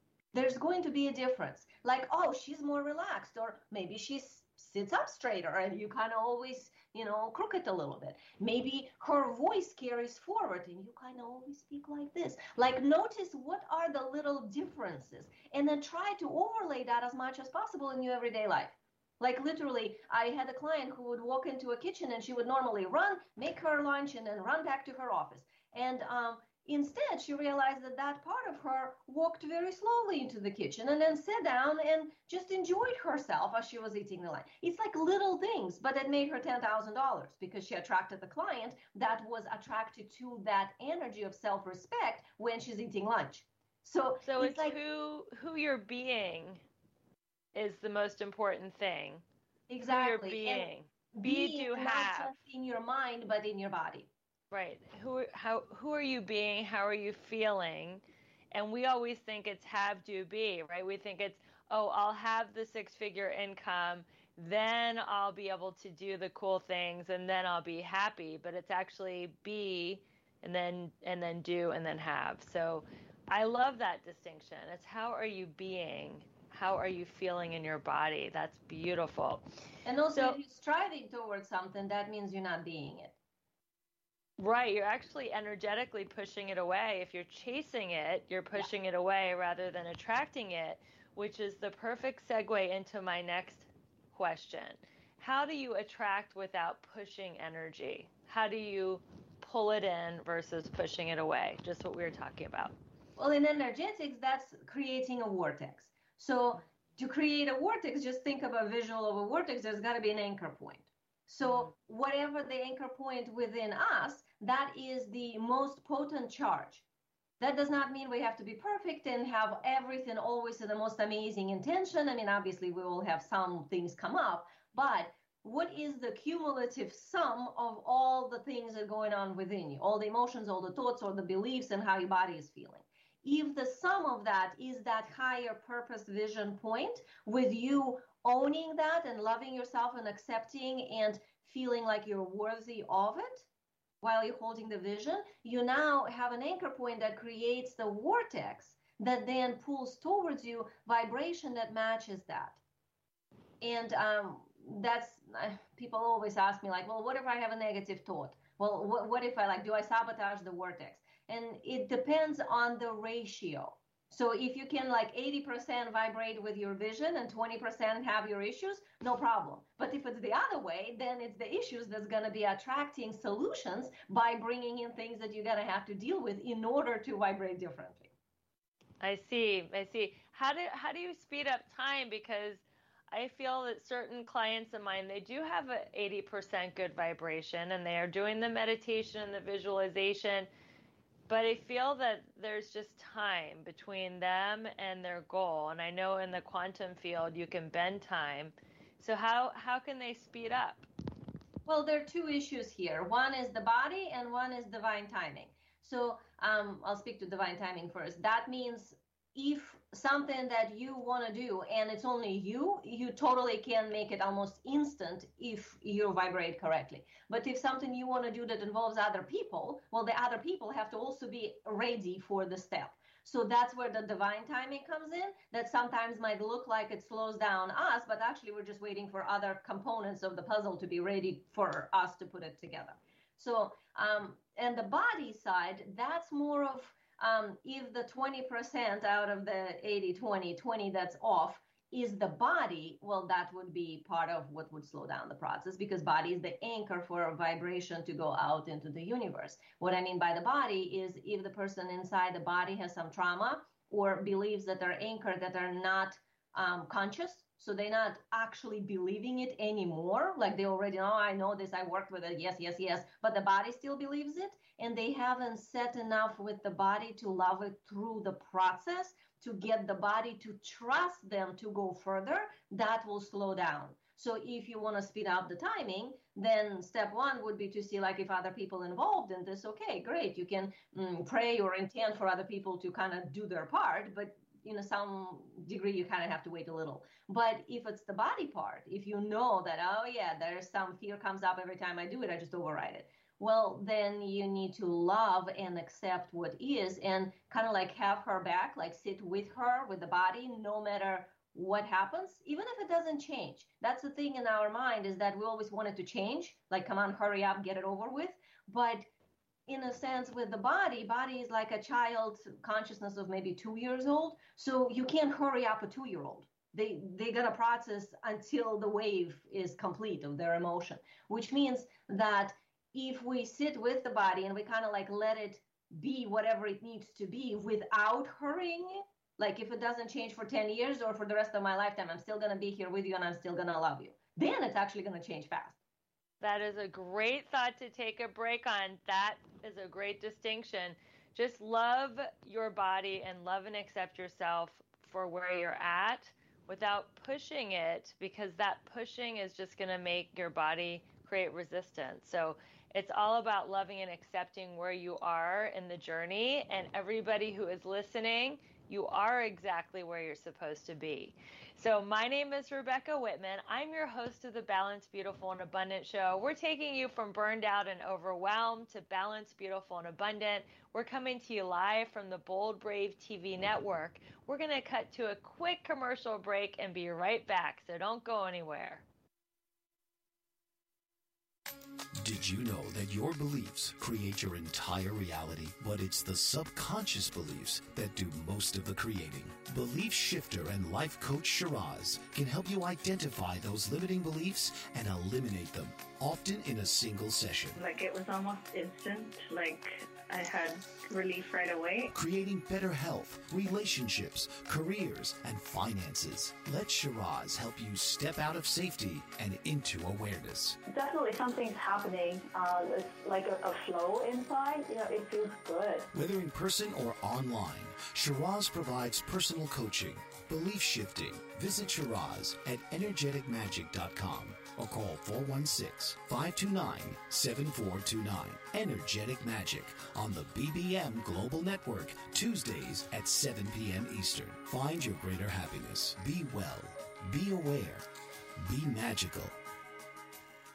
there's going to be a difference. Like, oh, she's more relaxed, or maybe she sits up straighter and you kind of always, you know, crook it a little bit. Maybe her voice carries forward and you kind of always speak like this. Like, notice what are the little differences and then try to overlay that as much as possible in your everyday life. Like literally, I had a client who would walk into a kitchen and she would normally run, make her lunch, and then run back to her office. And um, Instead, she realized that that part of her walked very slowly into the kitchen and then sat down and just enjoyed herself as she was eating the lunch. It's like little things, but it made her $10,000 because she attracted the client that was attracted to that energy of self-respect when she's eating lunch. So, so it's, it's like who who you're being is the most important thing. Exactly. Who you're being. And be to have. Not just in your mind, but in your body. Right. Who how who are you being? How are you feeling? And we always think it's have do be, right? We think it's oh, I'll have the six figure income, then I'll be able to do the cool things and then I'll be happy, but it's actually be and then and then do and then have. So I love that distinction. It's how are you being? How are you feeling in your body? That's beautiful. And also, so, if you're striving towards something, that means you're not being it. Right, you're actually energetically pushing it away. If you're chasing it, you're pushing yeah. it away rather than attracting it, which is the perfect segue into my next question. How do you attract without pushing energy? How do you pull it in versus pushing it away? Just what we were talking about. Well, in energetics, that's creating a vortex. So to create a vortex, just think of a visual of a vortex, there's got to be an anchor point. So mm-hmm. whatever the anchor point within us, that is the most potent charge. That does not mean we have to be perfect and have everything always the most amazing intention. I mean, obviously, we will have some things come up, but what is the cumulative sum of all the things that are going on within you, all the emotions, all the thoughts, all the beliefs, and how your body is feeling? If the sum of that is that higher purpose vision point with you owning that and loving yourself and accepting and feeling like you're worthy of it, while you're holding the vision, you now have an anchor point that creates the vortex that then pulls towards you vibration that matches that. And um, that's uh, people always ask me like, well, what if I have a negative thought? Well, what, what if I like, do I sabotage the vortex? And it depends on the ratio. So if you can like 80% vibrate with your vision and 20% have your issues, no problem. But if it's the other way, then it's the issues that's going to be attracting solutions by bringing in things that you're going to have to deal with in order to vibrate differently. I see. I see. How do how do you speed up time because I feel that certain clients of mine they do have a 80% good vibration and they are doing the meditation and the visualization but I feel that there's just time between them and their goal. And I know in the quantum field you can bend time. So how how can they speed up? Well, there are two issues here. One is the body, and one is divine timing. So um, I'll speak to divine timing first. That means if something that you want to do and it's only you, you totally can make it almost instant if you vibrate correctly. But if something you want to do that involves other people, well, the other people have to also be ready for the step. So that's where the divine timing comes in. That sometimes might look like it slows down us, but actually we're just waiting for other components of the puzzle to be ready for us to put it together. So, um, and the body side, that's more of um, if the 20% out of the 80 20 20 that's off is the body well that would be part of what would slow down the process because body is the anchor for vibration to go out into the universe. What i mean by the body is if the person inside the body has some trauma or believes that they're anchored that are not um, conscious so they're not actually believing it anymore like they already know i know this i worked with it yes yes yes but the body still believes it and they haven't set enough with the body to love it through the process to get the body to trust them to go further, that will slow down. So if you want to speed up the timing, then step one would be to see like if other people involved in this, okay, great. You can mm, pray or intend for other people to kind of do their part, but in some degree you kind of have to wait a little. But if it's the body part, if you know that, oh yeah, there's some fear comes up every time I do it, I just override it well, then you need to love and accept what is and kind of like have her back, like sit with her, with the body, no matter what happens, even if it doesn't change. That's the thing in our mind is that we always want it to change, like, come on, hurry up, get it over with. But in a sense, with the body, body is like a child's consciousness of maybe two years old. So you can't hurry up a two year old they they're gonna process until the wave is complete of their emotion which means that if we sit with the body and we kind of like let it be whatever it needs to be without hurrying like if it doesn't change for 10 years or for the rest of my lifetime i'm still going to be here with you and i'm still going to love you then it's actually going to change fast. That is a great thought to take a break on. That is a great distinction just love your body and love and accept yourself for where you're at without pushing it because that pushing is just going to make your body create resistance so it's all about loving and accepting where you are in the journey. And everybody who is listening, you are exactly where you're supposed to be. So, my name is Rebecca Whitman. I'm your host of the Balanced, Beautiful, and Abundant show. We're taking you from burned out and overwhelmed to balanced, beautiful, and abundant. We're coming to you live from the Bold Brave TV network. We're going to cut to a quick commercial break and be right back, so don't go anywhere. Did you know that your beliefs create your entire reality, but it's the subconscious beliefs that do most of the creating? Belief shifter and life coach Shiraz can help you identify those limiting beliefs and eliminate them, often in a single session. Like it was almost instant, like I had relief right away. Creating better health, relationships, careers, and finances. Let Shiraz help you step out of safety and into awareness. Definitely something's happening. Uh, it's like a, a flow inside. You know, it feels good. Whether in person or online, Shiraz provides personal coaching, belief shifting. Visit Shiraz at energeticmagic.com or call 416 529 7429. Energetic Magic on the BBM Global Network, Tuesdays at 7 p.m. Eastern. Find your greater happiness. Be well. Be aware. Be magical.